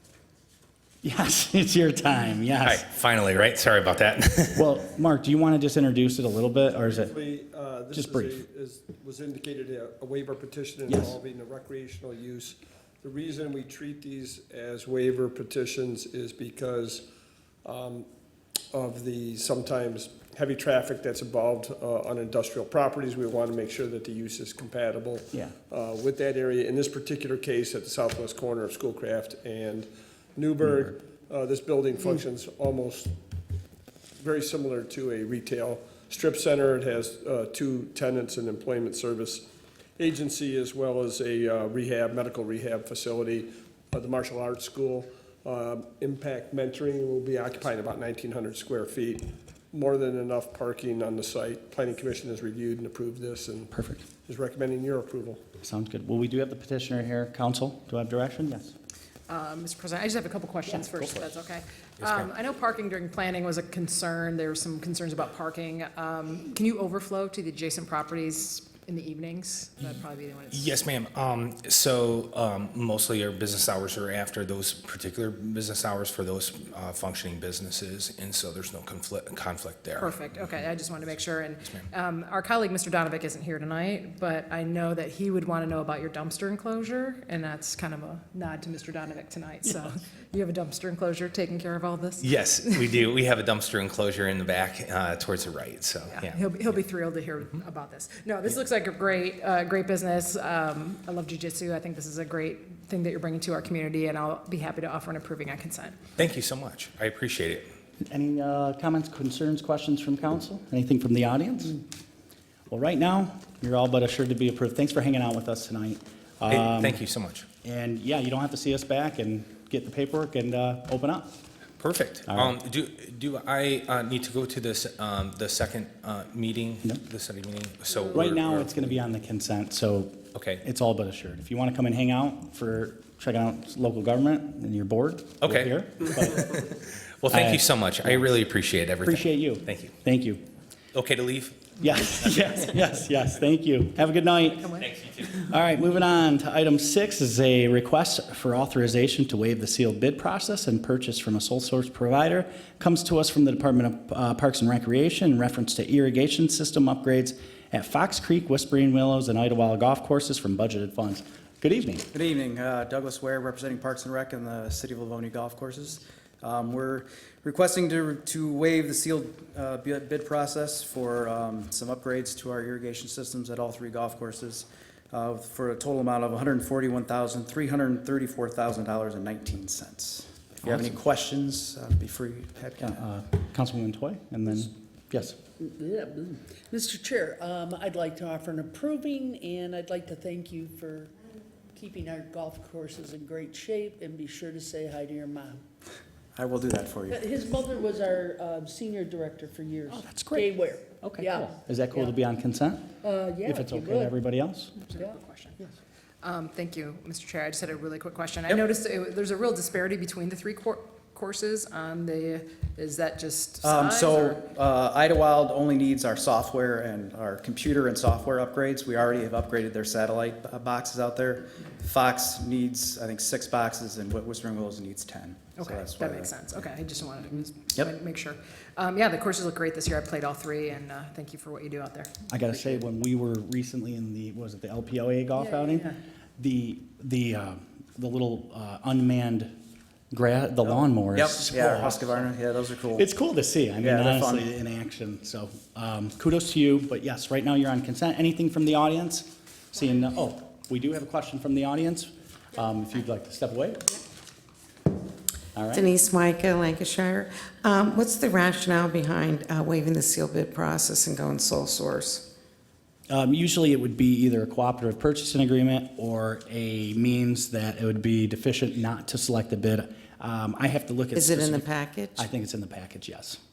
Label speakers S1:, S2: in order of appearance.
S1: Yes, it's your time,
S2: All right,
S1: yes.
S2: finally, right? Sorry about that.
S1: Well, Mark, do you want to just introduce it a little bit, or is it?
S3: Briefly, uh, this
S1: Just
S3: is a-
S1: brief.
S3: is- Was indicated a- a waiver petition
S1: Yes.
S3: involving the recreational use. The reason we treat these as waiver petitions is because um, of the sometimes heavy traffic that's involved uh, on industrial properties. We want to make sure that the use is compatible
S1: Yeah.
S3: uh, with that area. In this particular case, at the southwest corner of Schoolcraft and Newburgh, uh, this
S1: Hmm.
S3: building functions almost very similar to a retail strip center. It has uh, two tenants, an employment service agency, as well as a uh, rehab, medical rehab facility, uh, the martial arts school. Um, Impact Mentoring will be occupying about 1,900 square feet, more than enough parking on the site. Planning Commission has reviewed and approved this and
S1: Perfect,
S3: is recommending your approval.
S1: sounds good. Well, we do have the petitioner here. Counsel, do I have direction? Yes.
S4: Uh, Mr. President, I just have a couple questions first, if that's okay.
S2: ma'am.
S4: Um, I know parking during planning was a concern, there were some concerns about parking. Um, Can you overflow to the adjacent properties in the evenings? That'd probably be the one. it's-
S2: yes, ma'am. Um, so um, mostly our business hours are after those particular business hours for those uh, functioning businesses, and so there's no conflict conflict there.
S4: Perfect, okay, I just wanted to make sure. And um, our colleague, Mr. Donovic, isn't here tonight, but I know that he would want to know about your dumpster enclosure, and that's kind of a nod to Mr. Donovic tonight. So you have a dumpster enclosure taking care of all this?
S2: Yes, we do. We have a dumpster enclosure in the back uh, towards the right. So yeah.
S4: Yeah, he'll, be- he'll be thrilled to hear
S5: Mm-hmm.
S4: about this. No, this looks like a great, uh, great business. Um, I love jujitsu. I think this is a great thing that you're bringing to our community, and I'll be happy to offer an approving on consent.
S2: Thank you so much. I appreciate it.
S1: Any uh, comments, concerns, questions from council? Anything from the audience? Well, right now, you're all but assured to be approved. Thanks for hanging out with us tonight.
S2: Hey,
S1: Um,
S2: thank you so much.
S1: And yeah, you don't have to see us back and get the paperwork and uh, open up.
S2: Perfect. Um, do do I uh, need to go to this um, the second uh, meeting?
S1: No.
S2: The study meeting. So
S1: Right
S2: we're-
S1: now,
S2: we're-
S1: it's going to be on the consent, so
S2: Okay.
S1: it's all but assured. If you want to come and hang out for, check out local government and your board, we're
S2: Okay.
S1: here. But
S2: Well, thank
S1: I-
S2: you so much. I really appreciate everything.
S1: Appreciate you.
S2: Thank you.
S1: Thank you.
S2: Okay to leave?
S1: Yes, yes, yes, yes, thank you. Have a good night.
S4: Come with.
S1: All right, moving on to item six is a request for authorization to waive the sealed bid process and purchase from a sole source provider. Comes to us from the Department of uh, Parks and Recreation in reference to irrigation system upgrades at Fox Creek, Whispering Willows, and Idlewild Golf Courses from budgeted funds. Good evening.
S5: Good evening, uh, Douglas Ware, representing Parks and Rec and the City of Livonia Golf Courses. Um, We're requesting to to waive the sealed uh, bid bid process for um, some upgrades to our irrigation systems at all three golf courses uh, for a total amount of $141,334,019. If you have any questions, uh, be free, happy to
S1: Uh, Councilwoman Toy, and then, yes.
S6: Yeah, mm. Mr. Chair, um, I'd like to offer an approving, and I'd like to thank you for keeping our golf courses in great shape, and be sure to say hi to your mom. Uh,
S5: I will do that for you.
S6: His mother was our, um, senior director for years.
S1: Oh, that's great.
S6: Gay wear.
S1: Okay,
S6: Yeah.
S1: cool. Is that cool to
S6: Yeah.
S1: be on consent?
S6: Uh, yeah,
S1: If it's
S6: you
S1: okay to
S6: would.
S1: everybody else?
S6: Yeah.
S4: Um, Thank you, Mr. Chair. I just had a really quick question. I noticed it- there's a real disparity between the three cour- courses on the, is that just
S5: Um,
S4: size?
S5: so,
S4: or-
S5: uh, Idlewild only needs our software and our computer and software upgrades. We already have upgraded their satellite uh, boxes out there. Fox needs, I think, six boxes and Wh- Whispering Willows needs ten. So
S4: Okay,
S5: that's why Mm-hmm.
S4: that makes sense. Okay, I just wanted to just
S5: Yep.
S4: make sure. Um, Yeah, the courses look great this year. I played all three, and uh, thank you for what you do out there.
S1: I gotta say, when we were recently in the, what was it the LPOA golf
S4: Yeah, yeah,
S1: outing?
S4: yeah.
S1: The, the, uh, the little uh, unmanned gra,
S4: Oh.
S1: the lawnmowers.
S5: Yep,
S1: is
S5: yeah,
S1: cool.
S5: Husqvarna, yeah, those are cool.
S1: It's cool to see, I mean,
S5: Yeah, they're fun.
S1: honestly, in action, so, um, kudos to you, but yes, right now you're on consent. Anything from the audience? Seeing, no- oh, we do have a question from the audience, um, if you'd like to step away. All right,
S7: Denise Micah, Lancashire. Um, What's the rationale behind uh, waiving the sealed bid process and going sole source?
S1: um, usually it would be either a cooperative purchasing agreement or a means that it would be deficient not to select a bid. Um, I have to look at.
S7: Is it in the
S1: specific-
S7: package?
S1: I think it's in the package, yes.